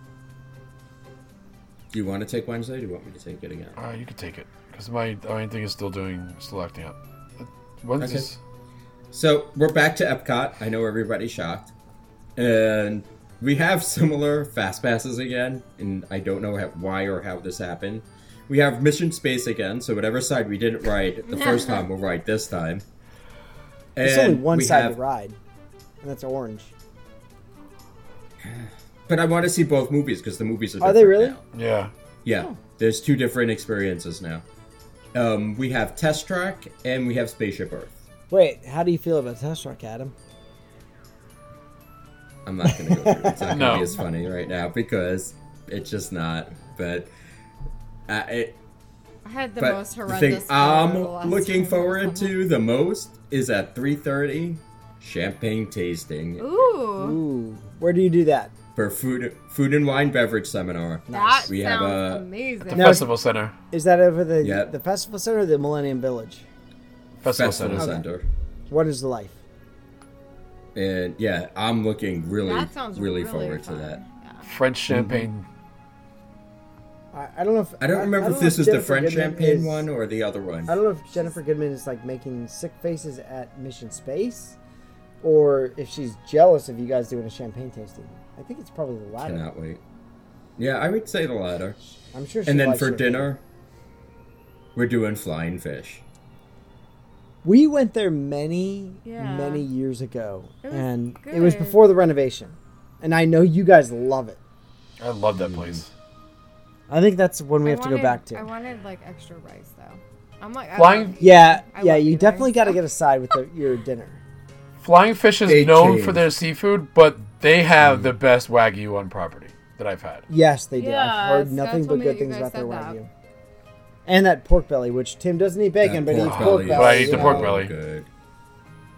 Do you want to take Wednesday? Or do you want me to take it again? Uh, you can take it because my my thing is still doing still acting up. When's this? So we're back to Epcot. I know everybody's shocked, and we have similar fast passes again. And I don't know how, why or how this happened. We have Mission Space again. So whatever side we didn't ride the first time, we'll ride this time. And There's only one we side have- to ride, and that's orange. But I want to see both movies because the movies are. Are they different really? now. Yeah. Yeah, Oh. there's two different experiences now. Um, we have Test Track and we have Spaceship Earth. Wait, how do you feel about Test Rock, Adam? I'm not gonna go through. It's not gonna No. be as funny right now because it's just not. But uh, it, I had the but most the horrendous. thing feeling the I'm last looking time. forward to the most is at 3:30, champagne tasting Ooh. Ooh, where do you do that? for food food and wine beverage seminar. That We have sounds a- amazing. The Now- Festival Center. Is that over the Yeah. the festival center or the Millennium Village? Festival, Festival Center. center. What is life? And yeah, I'm looking really, that sounds really, forward fun. to that. Yeah. French champagne. I, I don't know if I don't remember know if this if was the Jennifer French Goodman champagne is- one or the other one. I don't know if Jennifer Goodman is like making sick faces at Mission Space, or if she's jealous of you guys doing a champagne tasting. I think it's probably the latter. Cannot wait. Yeah, I would say the latter. I'm sure. She And then likes for champagne. dinner, we're doing flying fish. we went there many, Yeah. many years ago, It was and it was good. before the renovation. And I know you guys love it. I love that place. I think that's one we I have to wanted- go back to. I wanted like extra rice though. I'm like I Flying- love- yeah, I yeah, love you you definitely guys. got to get aside with the, your dinner. Flying Fish is They known changed. for their seafood, but they have the best wagyu on property that I've had. Yes, they do. I've heard Yes, nothing that's but what good you things guys about their said that. wagyu. And that pork belly, which Tim doesn't eat bacon, That but he eats pork belly. is But I eat the you so pork know. belly. Good.